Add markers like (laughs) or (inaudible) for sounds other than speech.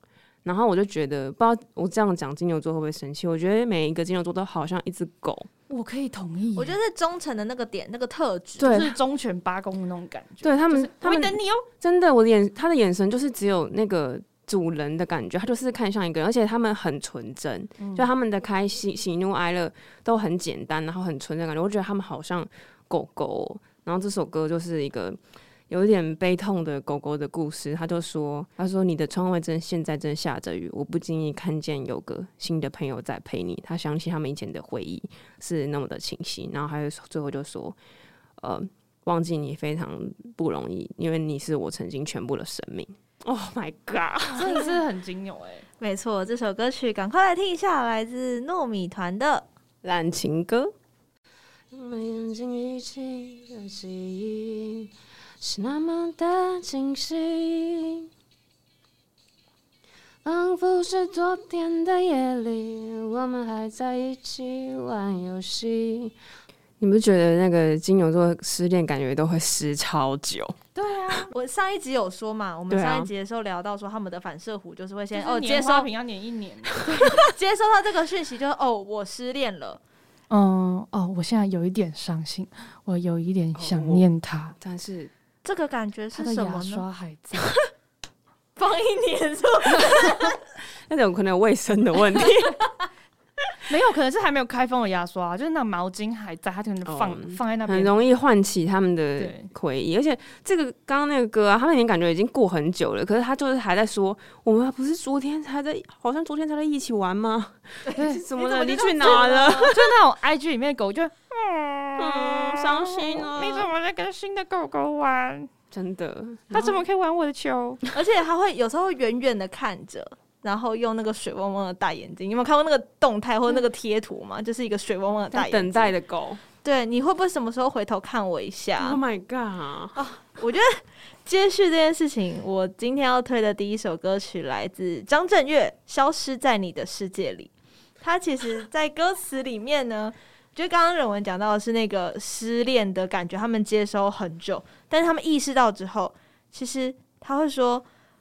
然后我就觉得，不知道我这样讲金牛座会不会生气？我觉得每一个金牛座都好像一只狗，我可以同意耶，我觉得是忠诚的那个点，那个特质。对就是忠犬八公的那种感觉。对他们就是他我会们等你哦。真的，我的眼他的眼神就是只有那个主人的感觉，他就是看向一个人，而且他们很纯真，就他们的开心、喜怒哀乐都很简单，然后很纯真的感觉。我觉得他们好像狗狗哦、然后这首歌就是一个有一点悲痛的狗狗的故事。他就说：“他说你的窗外正现在正下着雨，我不经意看见有个新的朋友在陪你。”他想起他们以前的回忆是那么的清晰，然后还有最后就说：“呃，忘记你非常不容易，因为你是我曾经全部的生命。” Oh my god！真的是很金牛哎、 (laughs) 没错，这首歌曲赶快来听一下，来自糯米团的。烂情歌。我们眼睛一起的记忆是那么的清晰，仿佛是昨天的夜里，我们还在一起玩游戏。你不觉得那个金牛座失恋感觉都会失超久？对啊， (coughs) 我上一集有说嘛，我们对啊上一集的时候聊到说他们的反射弧就是会先、就是哦接年收花瓶要年一年。 (laughs) 接收到这个讯息就是哦我失恋了，嗯，哦，我现在有一点伤心，我有一点想念他。但是这个感觉他的是什牙么呢？刷还在，放一年之那种可能有卫生的问题，没有，可能是还没有开封的牙刷，啊就是那毛巾还在，他可能放、哦放在那很边。容易唤起他们的对回忆。而且这个刚刚那个歌啊，他们已经感觉已经过很久了，可是他就是还在说，我们不是昨天还在，好像昨天才在一起玩吗？ (laughs) 对，怎你么怎了？么你就去这哪了？就那种 IG 里面的狗就，哦嗯，伤心啊！你怎么在跟新的狗狗玩？真的？它怎么可以玩我的球？ (laughs) 而且还会有时候会远远的看着，然后用那个水汪汪的大眼睛。你有没有看过那个动态或那个贴图吗？就是一个水汪汪的大在眼等睛。待的狗对，你会不会什么时候回头看我一下？ ？Oh my god！我觉得接续这件事情，我今天要推的第一首歌曲来自张震岳，《消失在你的世界里》。它其实，在歌词里面呢， (laughs) 就刚刚忍文讲到的是那个失恋的感觉，他们接收很久，但是他们意识到之后，其实他会说：“